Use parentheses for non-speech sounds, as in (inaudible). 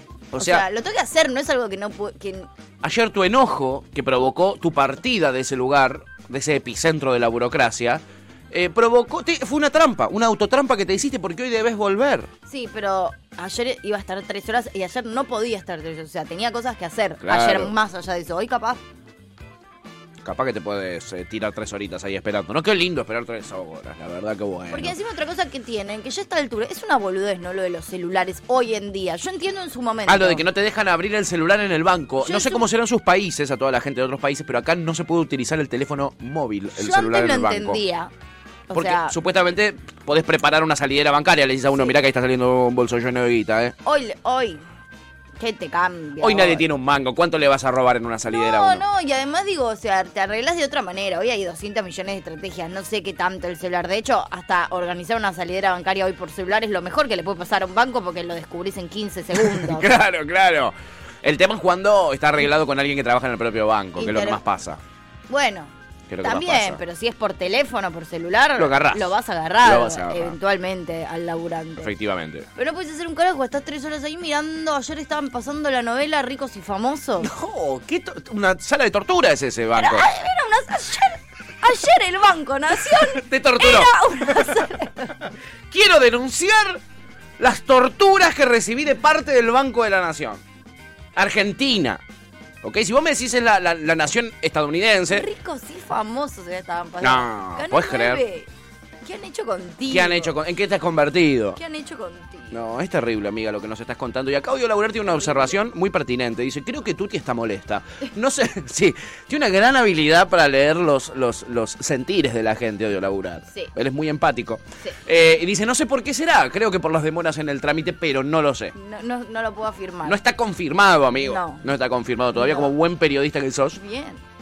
O sea, lo tengo que hacer, no es algo que no pu- que ayer tu enojo que provocó tu partida de ese lugar, de ese epicentro de la burocracia, eh, provocó, te- fue una trampa, una autotrampa que te hiciste porque hoy debes volver. Sí, pero ayer iba a estar tres horas y ayer no podía estar tres horas. O sea, tenía cosas que hacer. Claro. Ayer más allá de eso. Hoy capaz. Capaz que te puedes eh, tirar tres horitas ahí esperando. No, qué lindo esperar tres horas, la verdad que bueno. Porque encima otra cosa que tienen, que ya a esta altura, es una boludez, ¿no? Lo de los celulares hoy en día. Yo entiendo en su momento. Ah, lo de que no te dejan abrir el celular en el banco. Yo no sé su- cómo serán sus países, a toda la gente de otros países, pero acá no se puede utilizar el teléfono móvil, el Yo celular en antes el lo banco. entendía. O Porque sea, supuestamente podés preparar una salidera bancaria, le dices a uno, mirá que ahí está saliendo un bolso lleno de guita, ¿eh? hoy, hoy, ¿qué te cambia? Hoy nadie tiene un mango, ¿cuánto le vas a robar en una salidera a No, uno? no, y además digo, o sea, te arreglas de otra manera. Hoy hay 200 millones de estrategias, no sé qué tanto el celular. De hecho, hasta organizar una salidera bancaria hoy por celular es lo mejor que le puede pasar a un banco porque lo descubrís en (laughs) 15 segundos. Claro, claro. El tema es cuando está arreglado con alguien que trabaja en el propio banco, que es lo que Inter- más pasa. Bueno, Creo que más también, pasa. pero si es por teléfono, por celular, Lo agarrás. vas a agarrar Lo vas a agarrar. eventualmente al laburante. Efectivamente. Pero no puedes hacer un carajo, estás tres horas ahí mirando. Ayer estaban pasando la novela Ricos y Famosos. No, ¿qué to- una sala de tortura es ese banco. Ay, mira, unas- ayer, ayer el (laughs) Banco Nación Te torturó. era una sala- Quiero denunciar las torturas que recibí de parte del Banco de la Nación. Argentina. ¿Ok? Si vos me decís es la, la- la nación estadounidense, Ricos y Famosos ya estaban pasando. No, Canal ¿podés creer? 9, ¿Qué han hecho contigo? ¿qué han hecho con- ¿en qué te has convertido? ¿Qué han hecho contigo? No, es terrible, amiga, lo que nos estás contando. Y acá Odio Laburar tiene una observación muy pertinente. Dice, creo que Tuti está molesta. No sé, (laughs) sí, tiene una gran habilidad para leer los, los, los sentires de la gente, Odio Laburar. Sí. Él es muy empático. Sí. Eh, y dice, no sé por qué será, creo que por las demoras en el trámite, pero no lo sé. No, no- no lo puedo afirmar. No está confirmado, amigo. No. está confirmado todavía No. como buen periodista que sos. Bien.